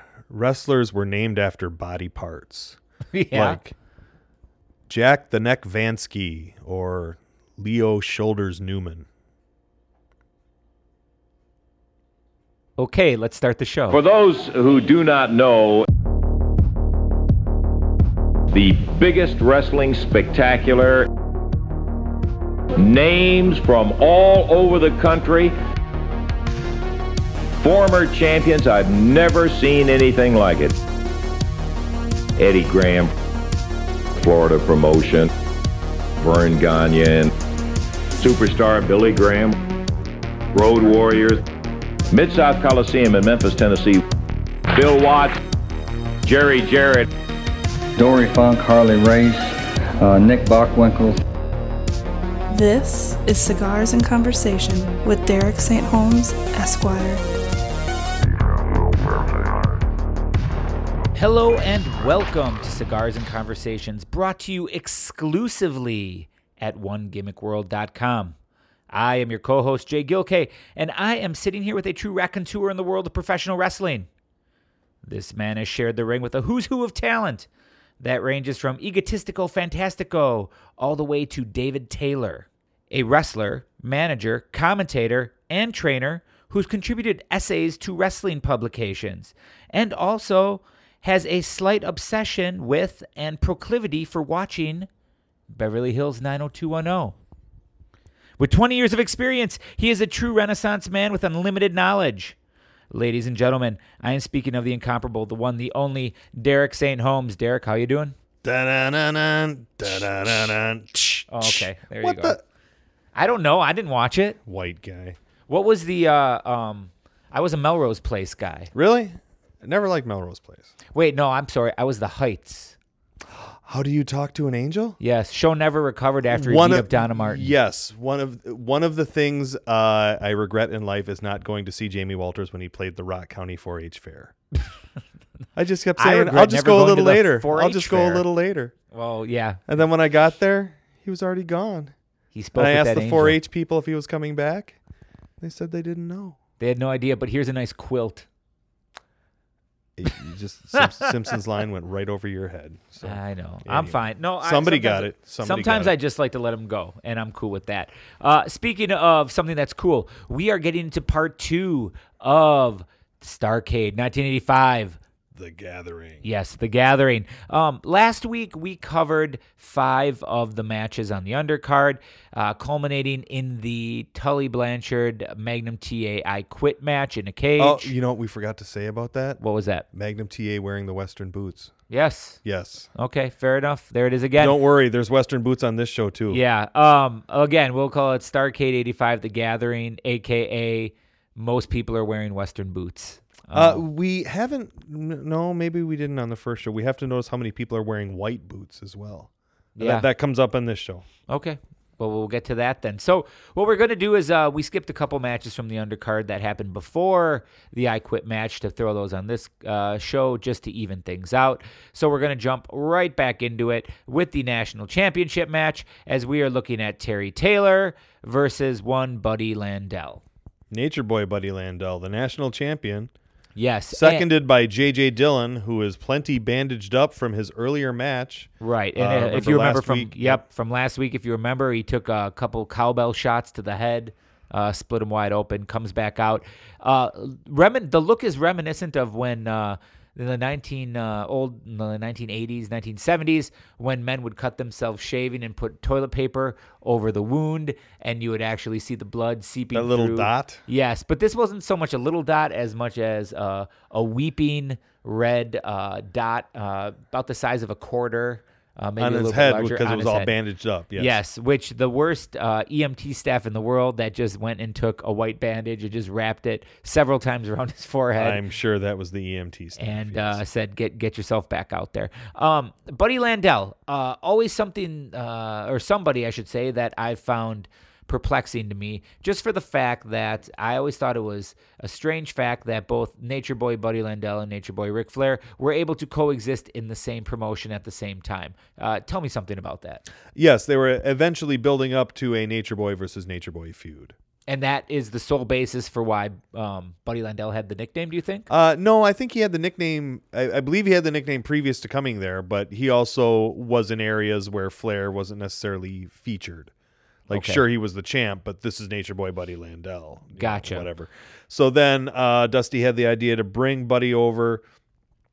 wrestlers were named after body parts. yeah. Like Jack the Neck Vansky or Leo Shoulders Newman. okay, let's start the show. For those who do not know, the biggest wrestling spectacular, names from all over the country, former champions, I've never seen anything like it. Eddie Graham, Florida promotion, Vern Gagne, superstar Billy Graham, Road Warriors, Mid South Coliseum in Memphis, Tennessee. Bill Watts, Jerry Jarrett, Dory Funk, Harley Race, uh, Nick Bockwinkel, This is Cigars and Conversation with Derek St. Holmes, Esquire. Hello and welcome to Cigars and Conversations, brought to you exclusively at onegimmickworld.com. I am your co host, Jay Gilkay, and I am sitting here with a true raconteur in the world of professional wrestling. This man has shared the ring with a who's who of talent that ranges from egotistical fantastico all the way to David Taylor, a wrestler, manager, commentator, and trainer who's contributed essays to wrestling publications and also has a slight obsession with and proclivity for watching Beverly Hills 90210. With 20 years of experience, he is a true Renaissance man with unlimited knowledge. Ladies and gentlemen, I am speaking of the incomparable, the one, the only Derek St. Holmes. Derek, how you doing? Da-da-da-dun, da-da-da-dun, Oh, okay, there you what go. the I don't know. I didn't watch it. white guy? What was the? Uh, um, I was a Melrose Place guy. Really? I never liked Melrose Place. Wait, no, I'm sorry. I was the Heights. How do you talk to an angel? Yes, show never recovered after he beat up Donna Martin. Yes, one of one of the things uh, I regret in life is not going to see Jamie Walters when he played the Rock County 4-H fair. I just kept I saying, regret "I'll just never go a going to little the later. I'll 4-H just go fair." a little later." Well, yeah, And then when I got there, he was already gone. he spoke. And I with asked that the angel. 4-H people if he was coming back. They said they didn't know. They had no idea. But here's a nice quilt. It- you just Simp- Simpson's line went right over your head. So I know. I'm anyway. fine. No, I, Somebody sometimes- got it. Somebody sometimes got I it. just like to let them go, and I'm cool with that. Uh, speaking of something that's cool, we are getting into part two of Starcade 1985. The Gathering. Yes, The Gathering. Um, last week we covered five of the matches on the undercard, uh, culminating in the Tully Blanchard Magnum TA I Quit match in a cage. Oh, you know what we forgot to say about that? what was that? Magnum TA wearing the Western boots. Yes. Yes. Okay, fair enough. There it is again. Don't worry, there's Western boots on this show too. Yeah. Um. Again, we'll call it Starcade '85: The Gathering, aka most people are wearing Western boots. Uh, Oh. we haven't. n- No, maybe we didn't on the first show. We have to notice how many people are wearing white boots as well. That- Yeah. That, comes up on this show. Okay. Well, we'll get to that then. So, what we're going to do is uh, we skipped a couple matches from the undercard that happened before the I Quit match to throw those on this uh, show just to even things out. So, we're going to jump right back into it with the national championship match as we are looking at Terry Taylor versus one Buddy Landell. Nature Boy Buddy Landell, the national champion, Yes. and- seconded by J.J. Dillon, who is plenty bandaged up from his earlier match. Right, and Uh, uh, if you remember last from week- yep from last week, if you remember, he took a couple cowbell shots to the head, uh, split him wide open, comes back out. Uh, remin- the look is reminiscent of when uh, in the nineteen uh, old in the nineteen eighties, nineteen seventies, when men would cut themselves shaving and put toilet paper over the wound, and you would actually see the blood seeping. That little through. dot. Yes, but this wasn't so much a little dot as much as uh, a weeping red uh, dot, uh, about the size of a quarter, uh, maybe on a his little head bit larger, because on it was his all head. bandaged up. Yes. Yes. which the worst uh, EMT staff in the world that just went and took a white bandage and just wrapped it several times around his forehead I'm sure that was the E EMT staff. and yes. uh, said, "Get get yourself back out there." Um, Buddy Landell, uh, always something uh, or somebody, I should say, that I found perplexing to me, just for the fact that I always thought it was a strange fact that both Nature Boy Buddy Landell and Nature Boy Ric Flair were able to coexist in the same promotion at the same time. Uh, tell me something about that. yes, they were eventually building up to a Nature Boy versus Nature Boy feud. And that is the sole basis for why um, Buddy Landell had the nickname. Do you think? Uh, no, I think he had the nickname. I, I believe he had the nickname previous to coming there, but he also was in areas where Flair wasn't necessarily featured. Like, Okay. sure, he was the champ, but this is Nature Boy Buddy Landell. you know, Gotcha. whatever. So then uh, Dusty had the idea to bring Buddy over.